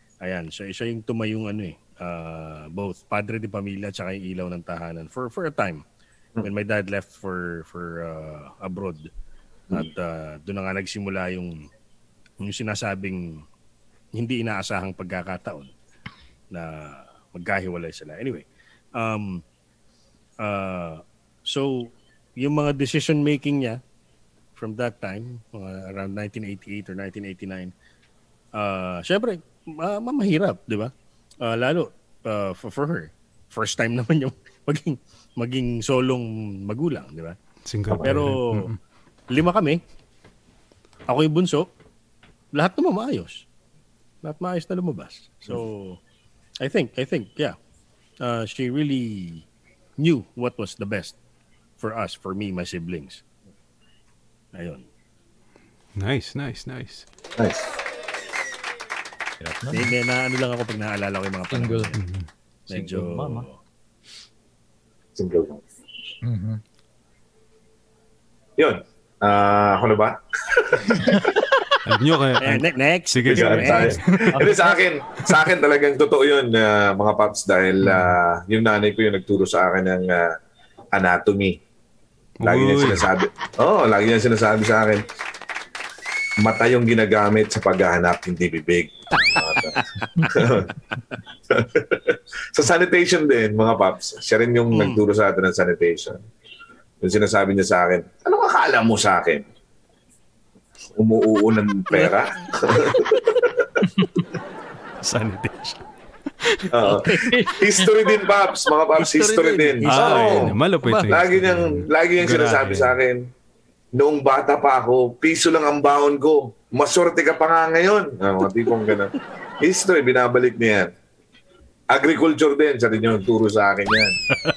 Ayan, so isa yung tumayong ano eh, uh, both padre de pamilya at saka yung ilaw ng tahanan for for a time when my dad left for for uh, abroad. At uh, doon na nga nagsimula yung yung sinasabing hindi inaasahang pagkakataon na magkahiwalay sila. Anyway, um, uh, so yung mga decision making niya from that time, mga around 1988 or 1989, uh, syempre, ma- mamahirap, di ba? Uh, lalo, uh, for, for her. First time naman yung maging, maging solong magulang, di ba? Single Pero. Mm-mm. lima kami. Ako yung bunso. Lahat naman maayos. Lahat maayos na lumabas. So, I think, I think, yeah. Uh, she really knew what was the best for us, for me, my siblings. Ayun. Nice, nice, nice. Nice. Hirap na. May na, ano lang ako pag naalala ko yung mga panahon. Single. yun. Medyo, Single mama. Single. Mhm. Yun. Ah, ako na ba? Alam nyo, kaya, Eh, ne- next. Sige, Sige, tayo. Hindi, sa akin, sa akin talagang totoo yun, ah, mga paps, dahil ah, yung nanay ko yung nagturo sa akin ng ah, anatomy. Lagi niya sinasabi. Oo, oh, lagi niya sinasabi sa akin, mata yung ginagamit sa paghahanap, hindi bibig. sa sanitation din, mga paps, siya rin yung Mm. nagturo sa atin ng sanitation. Yung sinasabi niya sa akin, ano akala mo sa akin? Umuuo ng pera? sanitation. Oo. history din, Paps. Mga Paps, history, History din. din. Ah, yun. Malupit. Lagi niyang, lagi niyang sinasabi sa akin, noong bata pa ako, piso lang ang baon ko. Maswerte ka pa nga ngayon. Ah, mga tipong ganun. History, binabalik niya yan. Agriculture din, siya rin yung turo sa akin yan.